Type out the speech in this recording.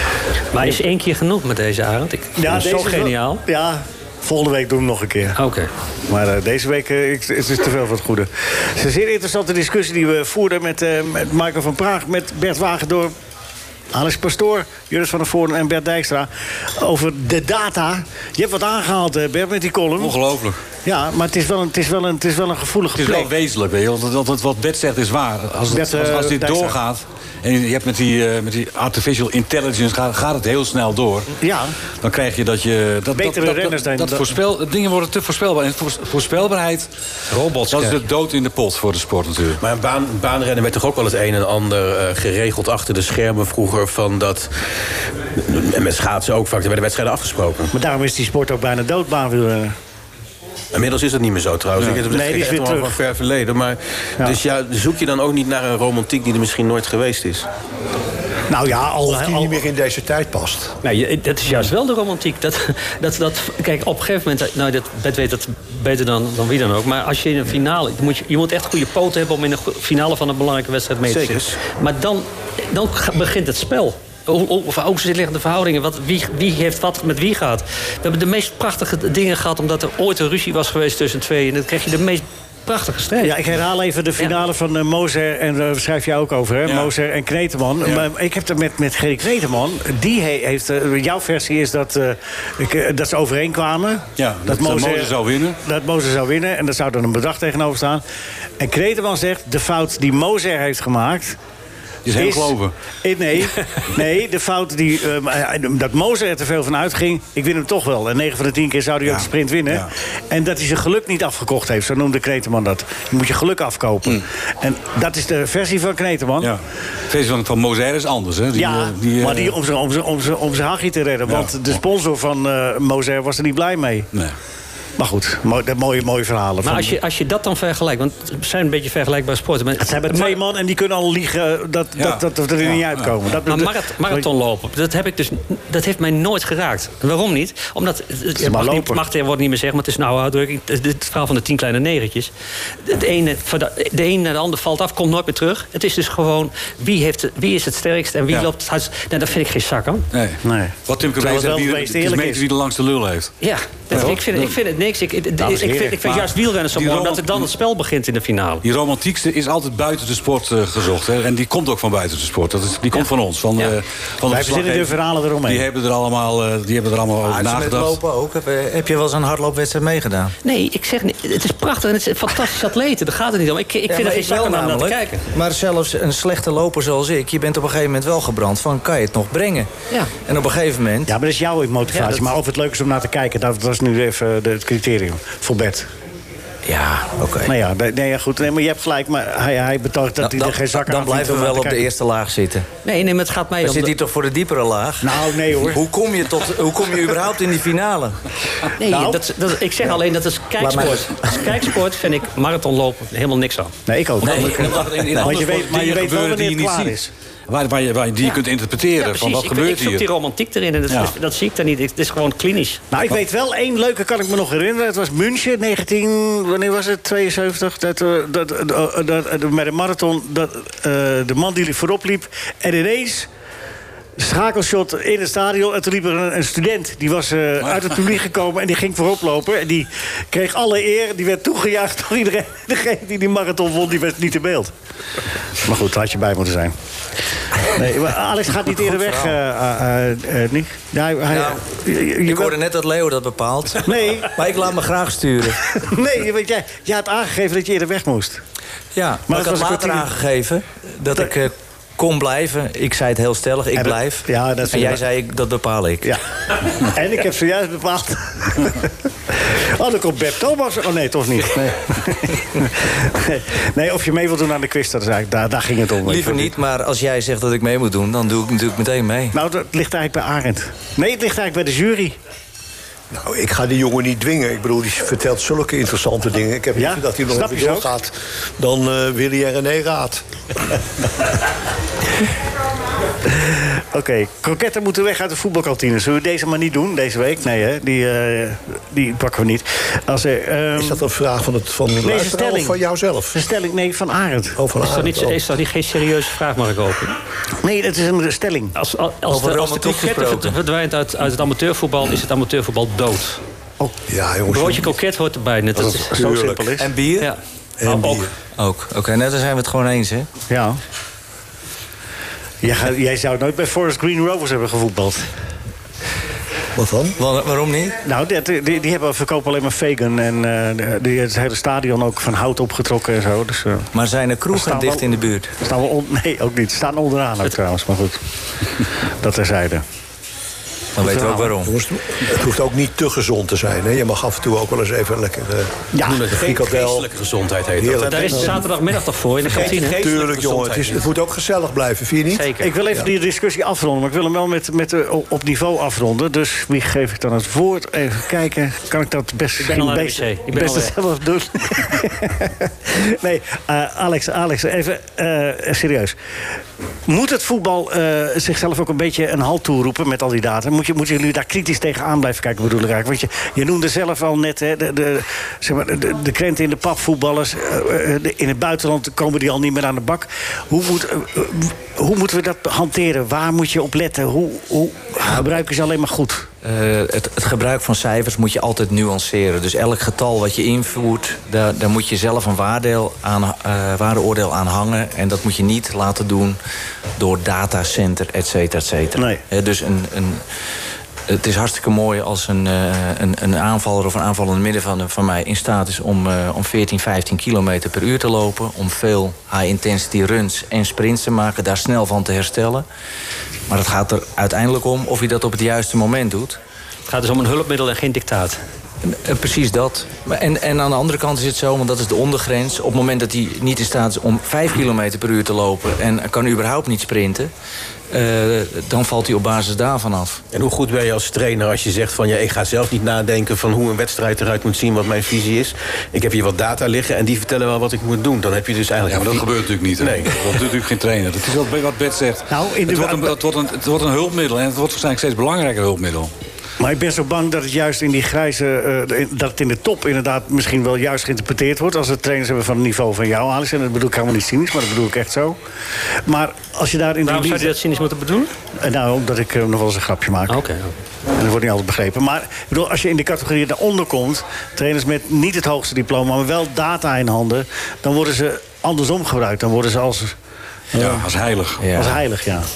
Maar is één keer genoeg met deze Arend? Ik vond hem zo deze is wel- geniaal. ja, volgende week doen we hem nog een keer. Oké. Maar eh, deze week eh, ik, het is te veel van het goede. Het is een zeer interessante discussie die we voerden met, eh, met Michael van Praag, met Bert Wagendorp. Alex Pastoor, Juris van der Voorn en Bert Dijkstra. Over de data. Je hebt wat aangehaald, eh, Bert, met die column. Ongelooflijk. Ja, maar het is wel een, het is wel een, het is wel een gevoelige Het is wel plek. wezenlijk, weet je, want dat- dat, wat Bert zegt is waar. Als, het- Bert, eh, als, als dit Dijkstra. doorgaat en je hebt met die, eh, met die artificial intelligence gaat, gaat het heel snel door. Ja. Dan krijg je dat je... Dat, Betere dat, dat, renners zijn dat dat- voorspel, Dingen worden te voorspelbaar. En voors- voorspelbaarheid, Robots dat is de dood in de pot voor de sport natuurlijk. Maar een baan, baanrennen werd toch ook wel het een en ander eh, geregeld achter de schermen vroeger van dat. En met schaatsen ook vaak, er werden wedstrijden afgesproken. Maar daarom is die sport ook bijna eh, doodbaan wielrennen. Inmiddels is dat niet meer zo trouwens. Ja. Ik, dat is Nee, die is echt weer wel terug. van ver verleden. Maar, Dus ja, zoek je dan ook niet naar een romantiek die er misschien nooit geweest is? Nou ja, al... Of die niet meer in deze tijd past. Nou, je- dat is juist wel de romantiek. Dat, dat, dat, kijk, op een gegeven moment... Nou, dat, dat weet dat beter dan, dan wie dan ook. Maar als je in een finale... dan Moet je, je moet echt goede poten hebben om in de go- finale van een belangrijke wedstrijd mee te Zeker. zitten. Maar dan, dan ga- begint het spel. Hoe- hoe- Of ook liggende verhoudingen. Wat, wie, wie heeft wat met wie gehad? We hebben de meest prachtige dingen gehad... omdat er ooit een ruzie was geweest tussen twee. En dan krijg je de meest prachtige strijd. Ja, ik herhaal even de finale van eh, Moser. En daar schrijf jij ook over, hè? Moser en Kneteman. Maar ik heb het met, met Gerry Kneteman. Die he- heeft... eh, jouw versie is dat, eh, ik, eh, dat ze overeenkwamen. Ja, dat, dat Moser zou winnen. Dat Moser zou winnen. En daar zou dan een bedrag tegenover staan. En Kneteman zegt... De fout die Moser heeft gemaakt... Is hem geloven. eh, Nee, nee, de fout die, eh, dat Mozer er te veel van uitging... ik win hem toch wel. En 9 van de 10 keer zou hij ook de sprint winnen. En dat hij zijn geluk niet afgekocht heeft. Zo noemde Kneteman dat. Je moet je geluk afkopen. En dat is de versie van Kneteman. Mm. Ja. Ja, Het feest van, van Moser is anders. Hè? Die, eh, eh, maar die om zijn, om, zijn, om, zijn, om zijn hachje te redden. Want de sponsor van eh Mozer was er niet blij mee. Nee. Maar goed, mooi, dat mooie, mooie verhalen. Maar van- als je, als je dat dan vergelijkt... want het zijn een beetje vergelijkbare sporten. Maar, Het zijn maar twee man en die kunnen al liegen eh, dat, Ja. dat, dat, dat we er niet Ja, uitkomen. Dat, Maar dat- marath- marathon lopen, dat, heb ik dus, dat heeft mij nooit geraakt. Waarom niet? Omdat, het maar mag, niet, lopen. mag tegenwoordig niet meer zeggen, maar het is een oude uitdrukking. Het, het- het verhaal van de tien kleine negertjes. Het ene, van de de een naar de ander valt af, komt nooit meer terug. Het is dus gewoon, wie, heeft, het- wie is het sterkst en wie Ja. loopt het hardst? Nou, dat vind ik geen zak aan. Nee. Nee. Wat Terwijl Tim Krabbe het wel zegt, het wie, meest het is eerlijk meter is. wie de langste lul heeft. Ja, dat- Ja. ik, vind, ik vind het niks. Ik, ik, ik, Dames en vind, heren. ik vind juist wielrennen zo Die mooi, rol- omdat het dan het spel begint in de finale. Die romantiekste is altijd buiten de sport eh, gezocht. Hè? En die komt ook van buiten de sport. Dat is, die komt van ons. Van, eh, van de Wij verzinnen de verslaggevers. verhalen eromheen. Die hebben er allemaal, eh, die hebben er allemaal over Maar het is met nagedacht. lopen ook. Heb, eh, heb je wel eens een hardloopwedstrijd meegedaan? Nee, ik zeg niet. Het is prachtig en het is fantastisch atleten. Daar gaat het niet om. Ik, ik vind Ja, er geen maar zak aan om naar te kijken. Maar zelfs een slechte loper zoals ik, je bent op een gegeven moment wel gebrand van kan je het nog brengen? Ja. En op een gegeven moment, Ja, maar dat is jouw motivatie. Ja, dat- Maar of het leuk is om naar te kijken, dat was nu even de- het criterium voor Bert. ja, oké. Nou ja, nee, nee, ja, goed. Nee, maar je hebt gelijk, maar hij, hij betoont dat Dan- hij dan- er geen zak aan dan vindt blijven om we naar wel te op de kijken. eerste laag zitten. Nee, nee, maar het gaat mij Dan om... zit de- hij toch voor de diepere laag. Nou, nee hoor. Hoe kom je, tot, hoe kom je überhaupt in die finale? Nee, Nou. dat, dat, ik zeg alleen dat is kijksport. Als kijksport vind ik marathonlopen helemaal niks aan. Nee, ik ook. Nee, omdat er in- in Want andere je weet- sporten maar je weet dingen wel gebeuren die je wanneer het niet klaar ziet. Waar, waar je, waar je die kunt interpreteren. van wat ik, vind- gebeurt ik zoek die hier? romantiek erin en dat, Ja. is- dat zie ik daar niet. Het is gewoon klinisch. Nou, ik weet wel, één leuke kan ik me nog herinneren. Het was München, 19... Wanneer was het? 72? Dat, eh, dat, eh, dat, eh, met de marathon, dat, eh, de man die voorop liep. En ineens, schakelshot in het stadion. En toen liep er een, een student, die was eh, uit het publiek gekomen... en die ging voorop lopen. En die kreeg alle eer, die werd toegejuicht door iedereen. Degene die die marathon won, die werd niet in beeld. Maar goed, daar had je bij moeten zijn. Nee, maar Alex gaat niet eerder weg, eh eh, eh, eh, Nick. Ja, hij, hij- Nou, je- je- je Ik wil- hoorde net dat Leo dat bepaalt. Nee. Maar ik laat me graag sturen. Nee, want jij, jij had aangegeven dat je eerder weg moest. Ja, maar, dat ik had was een later kwartier- aangegeven dat ik eh, kon blijven. Ik zei het heel stellig, ik En dat- blijf. ja, dat en vind jij ik- zei, ik, dat bepaal ik. Ja. en ik heb zojuist bepaald. oh, dan komt Beb Thomas. Oh nee, toch niet. Nee. nee, of je mee wilt doen aan de quiz, dat is eigenlijk, daar, daar ging het om. Liever niet, maar als jij zegt dat ik mee moet doen... dan doe ik natuurlijk meteen mee. Nou, dat ligt eigenlijk bij Arend. Nee, het ligt eigenlijk bij de jury. Nou, ik ga die jongen niet dwingen. Ik bedoel, die vertelt zulke interessante dingen. Ik heb Ja? liever dat hij nog Snap even je ze ook? doorgaat dan eh Willy en René Raad. Oké, kroketten moeten weg uit de voetbalkantine. Zullen we deze maar niet doen, deze week? Nee, hè? Die, eh, die pakken we niet. Als er, ehm, Is dat een vraag van, het, van de Nee, luisteraar is een stelling. of van jouzelf? Een stelling, nee, van Arend. Oh, van Is dat, Arend, niet, oh. is dat niet geen serieuze vraag, mag ik hopen? Nee, dat is een stelling. Als, als, als Over de, als de romantiek kroket gesproken. verdwijnt uit, uit het amateurvoetbal, is het amateurvoetbal dood. Oh. Ja, Een jongens. broodje kroket hoort erbij. Net als, Zo simpel is. En bier? ja. en Ook. bier. Ook. Oké, nou daar zijn we het gewoon eens, hè? Ja. Jij, gaat- jij zou nooit bij Forest Green Rovers hebben gevoetbald. Wat dan? Wa- waarom niet? Nou, dat- die, die, hebben verkopen alleen maar vegan. En eh, die, het hele stadion ook van hout opgetrokken en zo. Dus, eh, Maar zijn Er er staan kroegen dicht wel- in de buurt? er staan we on- nee, ook niet. Ze staan onderaan ook trouwens. Maar goed, dat terzijde. Dan weten we ook verhaal. waarom. Jongens, het hoeft ook niet te gezond te zijn. Hè? Je mag af en toe ook wel eens even lekker... eh, Ja, een frikandel. Geestelijke gezondheid heet dat. Heerlijk. Daar is het zaterdagmiddag toch voor in de kantine. hè? Tuurlijk, jongen. Het, is, het moet ook gezellig blijven, vind je niet? Zeker. Ik wil even die discussie afronden, maar ik wil hem wel met, met, eh, op niveau afronden. Dus wie geef ik dan het woord? Even kijken. Kan ik dat best ben al aan de best, wc. Ik ben best al weg. zelf doen? nee, eh, Alex, Alex, even eh, serieus. Moet het voetbal eh, zichzelf ook een beetje een halt toeroepen met al die data? Moet je, moeten jullie daar kritisch tegenaan blijven kijken, bedoel ik eigenlijk? Want je, je noemde zelf al net hè, de, de, zeg maar, de, de krenten in de pap, voetballers. eh, eh, de- in het buitenland komen die al niet meer aan de bak. Hoe, moet, eh, eh, hoe moeten we dat hanteren? Waar moet je op letten? Hoe, hoe gebruiken ze alleen maar goed? Eh, het, het gebruik van cijfers moet je altijd nuanceren. Dus elk getal wat je invoert, daar, daar moet je zelf een waardeel aan, eh, waardeoordeel aan hangen. En dat moet je niet laten doen door datacenter, et cetera, et cetera. Nee. Eh, dus een, een, het is hartstikke mooi als een, eh, een, een aanvaller of een aanvallende midden van, van mij in staat is om, eh, om 14, 15 kilometer per uur te lopen. Om veel high-intensity runs en sprints te maken, daar snel van te herstellen. Maar het gaat er uiteindelijk om of je dat op het juiste moment doet. Het gaat dus om een hulpmiddel en geen dictaat. Eh, Precies dat. Maar En, en aan de andere kant is het zo, want dat is de ondergrens. Op het moment dat hij niet in staat is om 5 km per uur te lopen en kan überhaupt niet sprinten, eh, dan valt hij op basis daarvan af. En hoe goed ben je als trainer als je zegt van... Ja, ik ga zelf niet nadenken van hoe een wedstrijd eruit moet zien... wat mijn visie is. Ik heb hier wat data liggen en die vertellen wel wat ik moet doen. Dan heb je dus Ja, eigenlijk... maar dat die- gebeurt natuurlijk niet. hè. Nee. Dat doet natuurlijk geen trainer. Dat is wat, wat Bert zegt. Nou, in de- het, wordt een, het, wordt een, het wordt een hulpmiddel en het wordt waarschijnlijk steeds belangrijker hulpmiddel. Maar ik ben zo bang dat het juist in die grijze... eh, in- dat het in de top inderdaad misschien wel juist geïnterpreteerd wordt... als het trainers hebben van het niveau van jou, Alex. En dat bedoel ik helemaal niet cynisch, maar dat bedoel ik echt zo. Maar als je daar in Waarom de... zou je dat cynisch moeten bedoelen? Eh, Nou, omdat ik eh, nog wel eens een grapje maak. Ah, Oké. En dat wordt niet altijd begrepen. Maar ik bedoel, als je in de categorie daaronder komt... trainers met niet het hoogste diploma, maar wel data in handen... dan worden ze andersom gebruikt. Dan worden ze als, eh, Ja, als heilig. Ja. als heilig, ja.